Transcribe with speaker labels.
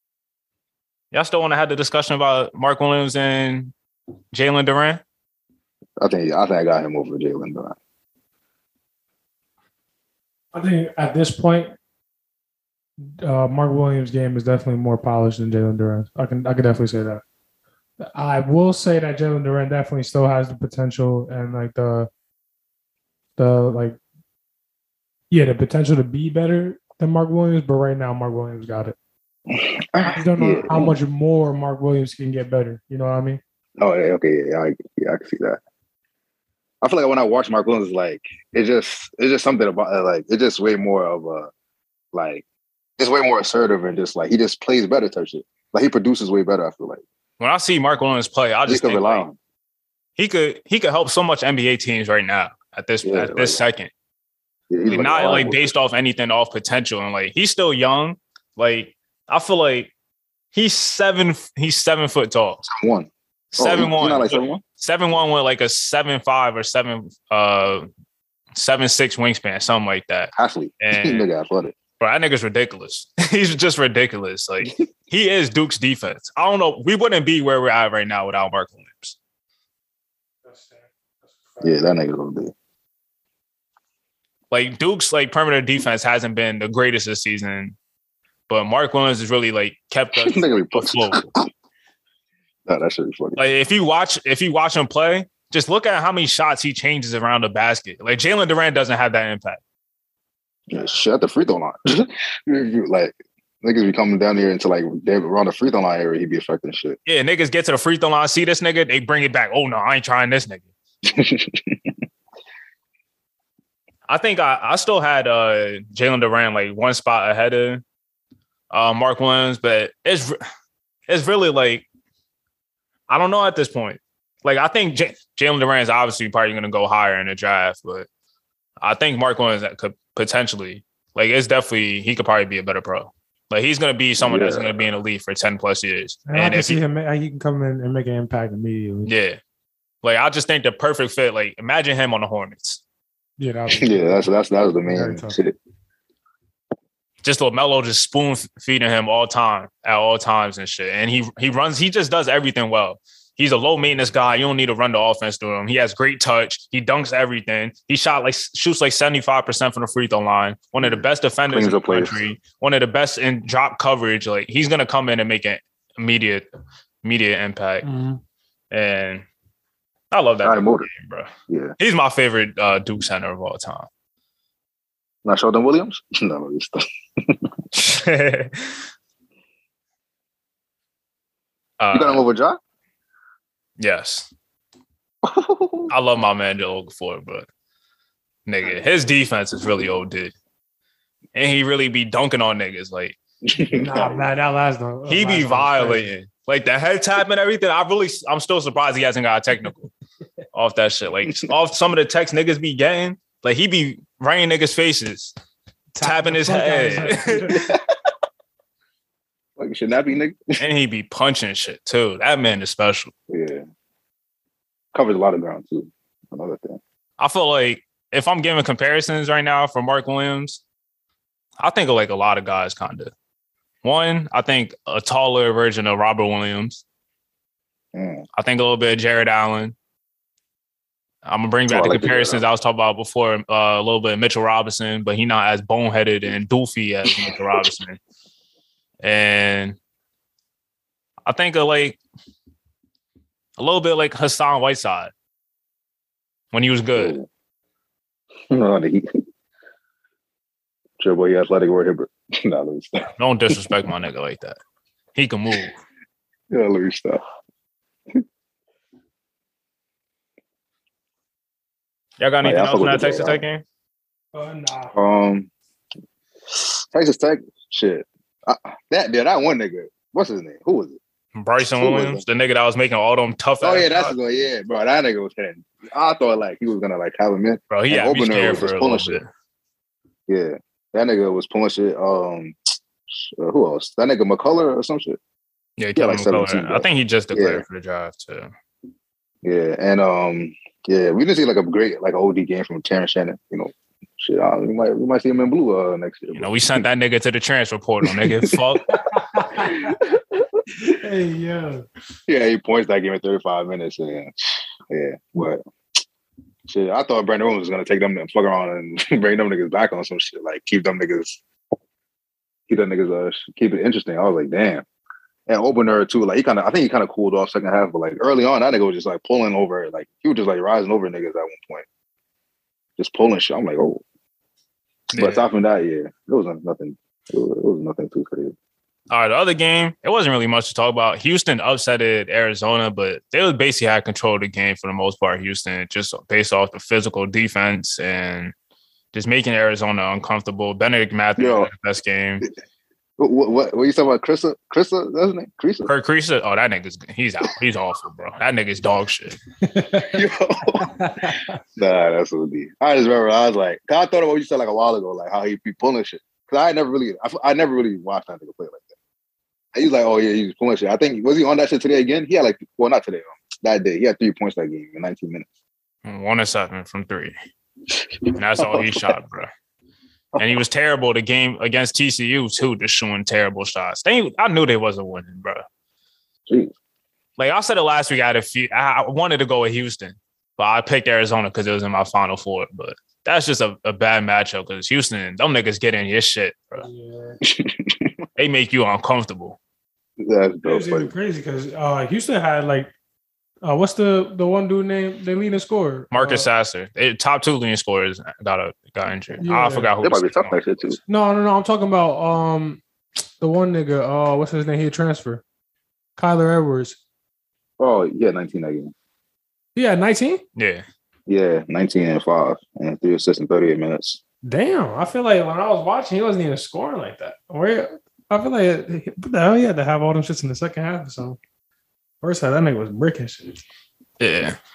Speaker 1: Y'all still want to have the discussion about Mark Williams and Jalen Duren?
Speaker 2: I think I think I got him over Jalen Brown.
Speaker 3: I think at this point, uh, Mark Williams' game is definitely more polished than Jalen Duren. I can I can definitely say that. I will say that Jalen Duren definitely still has the potential and like the the like yeah the potential to be better than Mark Williams, but right now Mark Williams got it. I don't know
Speaker 2: Yeah.
Speaker 3: how much more Mark Williams can get better. You know what I mean?
Speaker 2: Oh, okay, yeah, I, yeah, I can see that. I feel like when I watch Mark Williams, like it just it's just something about like it's just way more of a like it's way more assertive and just like he just plays better type shit. Like he produces way better. I feel like
Speaker 1: When I see Mark Williams play, I just
Speaker 2: just can
Speaker 1: think
Speaker 2: rely
Speaker 1: like,
Speaker 2: on.
Speaker 1: he could he could help so much NBA teams right now at this
Speaker 2: Yeah,
Speaker 1: at this
Speaker 2: like-
Speaker 1: second.
Speaker 2: Yeah,
Speaker 1: Like, not
Speaker 2: a
Speaker 1: like based off anything off potential and like he's still young. Like I feel like he's seven he's seven foot tall.
Speaker 2: one. Oh,
Speaker 1: Seven
Speaker 2: he- he
Speaker 1: one.
Speaker 2: like seven one.
Speaker 1: seven one with like a seven five or seven uh seven six wingspan, something like that.
Speaker 2: Athlete.
Speaker 1: And. Bro, that nigga's ridiculous. He's just ridiculous. Like he is Duke's defense. I don't know. We wouldn't be where we're at right now without Mark Williams.
Speaker 2: Yeah, that nigga gonna be.
Speaker 1: Like Duke's like perimeter defense hasn't been the greatest this season, but Mark Williams has really like kept us
Speaker 2: nigga be pussy.
Speaker 1: afloat.
Speaker 2: Nah, that should be funny.
Speaker 1: Like if you watch if you watch him play, just look at how many shots he changes around the basket. Like Jalen Durant doesn't have that impact.
Speaker 2: Yeah, shit the free throw line. like niggas be coming down here into like they're around the free throw line area, he be affecting shit.
Speaker 1: Yeah, niggas get to the free throw line, see this nigga, they bring it back. Oh no, I ain't trying this nigga. I think I, I still had uh Jalen Duren like one spot ahead of uh Mark Williams, but it's it's really like I don't know at this point. like I think J- Jalen is obviously probably going to go higher in the draft, but I think Mark Williams could potentially like it's definitely he could probably be a better pro. Like he's going to be someone that's going to be in the league for ten plus years,
Speaker 3: And, I can
Speaker 1: if
Speaker 3: see
Speaker 1: he,
Speaker 3: him. He can come in and make an impact immediately.
Speaker 1: yeah, like I just think the perfect fit. Like imagine him on the Hornets.
Speaker 3: Yeah, that was,
Speaker 2: Yeah, that's that's that was the
Speaker 3: Very
Speaker 2: main
Speaker 3: tough.
Speaker 2: shit.
Speaker 1: just LaMelo just spoon feeding him all time at all times and shit. And he he runs, he just does everything well. He's a low maintenance guy. You don't need to run the offense through him. He has great touch. He dunks everything. He shot like shoots like 75% from the free throw line. One of the best defenders
Speaker 2: Cleans
Speaker 1: in the
Speaker 2: up plays.
Speaker 1: country. One of the best in drop coverage. Like he's gonna come in and make an immediate immediate impact.
Speaker 3: Mhm.
Speaker 1: And I love that
Speaker 2: High motor.
Speaker 1: game, bro.
Speaker 2: Yeah.
Speaker 1: He's my favorite uh, Duke center of all time.
Speaker 2: Not Sheldon Williams? no, it's the- you got him
Speaker 1: uh,
Speaker 2: over John?
Speaker 1: Yes. I love my man Joe Okafor, but nigga, his defense is really OD. And he really be dunking on niggas. Like
Speaker 3: Nah, man, that last one.
Speaker 1: he
Speaker 3: last
Speaker 1: be violating. Like the head tap and everything. I really I'm still surprised he hasn't got a technical off that shit. Like off some of the text niggas be getting, like he be right in niggas' faces, tapping
Speaker 3: the
Speaker 1: his
Speaker 3: fuck his
Speaker 1: head.
Speaker 2: Like should not be nigga.
Speaker 1: and he be punching shit too. That man is special.
Speaker 2: Yeah. Covers a lot of ground too. Another thing.
Speaker 1: I feel like if I'm giving comparisons right now for Mark Williams, I think of like a lot of guys kind of. One, I think a taller version of Robert Williams.
Speaker 2: Mm.
Speaker 1: I think a little bit of Jarrett Allen. I'm gonna bring
Speaker 2: Oh,
Speaker 1: back
Speaker 2: I
Speaker 1: the
Speaker 2: like
Speaker 1: comparisons I was talking about before. Uh, a little bit of Mitchell Robinson, but he not as boneheaded and doofy as Mitchell Robinson. And I think of like a little bit like Hassan Whiteside when he was good.
Speaker 2: No, the Heat. Sure, boy, athletic word Hibbert. no, let me stop.
Speaker 1: Don't disrespect my nigga like that. He can move.
Speaker 2: Yeah, let me stop.
Speaker 1: Y'all got
Speaker 2: Oh,
Speaker 1: anything
Speaker 2: yeah,
Speaker 1: else
Speaker 2: fuck
Speaker 1: from that
Speaker 2: the
Speaker 1: Texas Tech game?
Speaker 3: Uh, nah.
Speaker 2: Um, Texas Tech, shit. Uh, that yeah, that one nigga. What's his name? Who was it?
Speaker 1: Bryson
Speaker 2: Who
Speaker 1: Williams, the nigga that was making all them tough.
Speaker 2: Oh
Speaker 1: ass
Speaker 2: yeah, that's the yeah, bro. That nigga was hitting. I thought like he was gonna like have him in.
Speaker 1: bro. He had
Speaker 2: opener
Speaker 1: scared
Speaker 2: was
Speaker 1: for
Speaker 2: pulling shit.
Speaker 1: bit.
Speaker 2: Yeah, that nigga was pulling shit. Um, uh, who else? That nigga McCullar or some shit.
Speaker 1: Yeah,
Speaker 2: Yeah, like
Speaker 1: McCullar.
Speaker 2: 17,
Speaker 1: I think he just declared
Speaker 2: Yeah.
Speaker 1: for the draft too.
Speaker 2: Yeah, and um, yeah, we didn't see like a great like OD game from Terrence Shannon. You know, shit. Uh, we might we might see him in blue uh next year.
Speaker 1: You know, we sent that nigga to the transfer portal, nigga. Fuck.
Speaker 3: hey, yeah.
Speaker 2: yeah, he points that game in 35 minutes. And yeah, but shit, I thought Brandon Williams was gonna take them and fuck around and bring them niggas back on some shit, like keep them niggas, keep them niggas, uh, keep it interesting. I was like, damn. And opener too, like he kind of, I think he kind of cooled off second half, but like early on, that nigga was just like pulling over, like he was just like rising over niggas at one point, just pulling shit. I'm like, oh. But
Speaker 1: Yeah.
Speaker 2: aside from that, yeah, it wasn't nothing. It was, it was nothing too crazy.
Speaker 1: All right, the other game, it wasn't really much to talk about. Houston upsetted Arizona, but they was basically had control of the game for the most part. Houston, just based off the physical defense and just making Arizona uncomfortable. Bennedict Mathurin
Speaker 2: Yo.
Speaker 1: best game.
Speaker 2: What what, what, what you talking about? Krista? Krista? That's his name? Krista?
Speaker 1: Kerr Kriisa, oh that nigga's he's out. He's awful, bro. That nigga's dog shit.
Speaker 2: Nah, that's what it be. I just remember I was like, 'cause I thought of what you said like a while ago, like how he be pulling shit. Cause I never really, I, I never really watched that nigga play like that. And he was like, oh yeah, he was pulling shit. I think was he on that shit today again? He had like, well, not today, um, that day. He had three points that game in 19 minutes.
Speaker 1: One and seven from three. And that's all he shot, bro. And he was terrible the game against TCU too, just shooting terrible shots. They, I knew they wasn't winning, bro.
Speaker 2: Jeez.
Speaker 1: Like I said it last week, I had a few. I I wanted to go with Houston, but I picked Arizona because it was in my final four. But that's just a, a bad matchup because Houston, them niggas get in your shit, bro.
Speaker 3: Yeah.
Speaker 1: They make you uncomfortable.
Speaker 2: That's
Speaker 3: It
Speaker 2: dope.
Speaker 3: was even crazy because uh, Houston had like, uh, what's the the one dude name? The leading scorer,
Speaker 1: Marcus
Speaker 3: Uh,
Speaker 1: Sasser, they, top two leading scorers, got a got injured.
Speaker 3: Yeah.
Speaker 1: I forgot who.
Speaker 2: They might be tough
Speaker 1: second.
Speaker 2: next year too.
Speaker 3: No, no, no. I'm talking about um the one nigga. Uh, what's his name? He transfer. Kyler Edwards.
Speaker 2: Oh yeah, 19 that game.
Speaker 3: Yeah, 19.
Speaker 1: Yeah,
Speaker 2: Yeah, 19 and five and three assists in 38 minutes.
Speaker 3: Damn, I feel like when I was watching, he wasn't even scoring like that. Where I feel like what the hell he had to have all them shits in the second half or something. First half, that nigga was bricking shit.
Speaker 1: Yeah.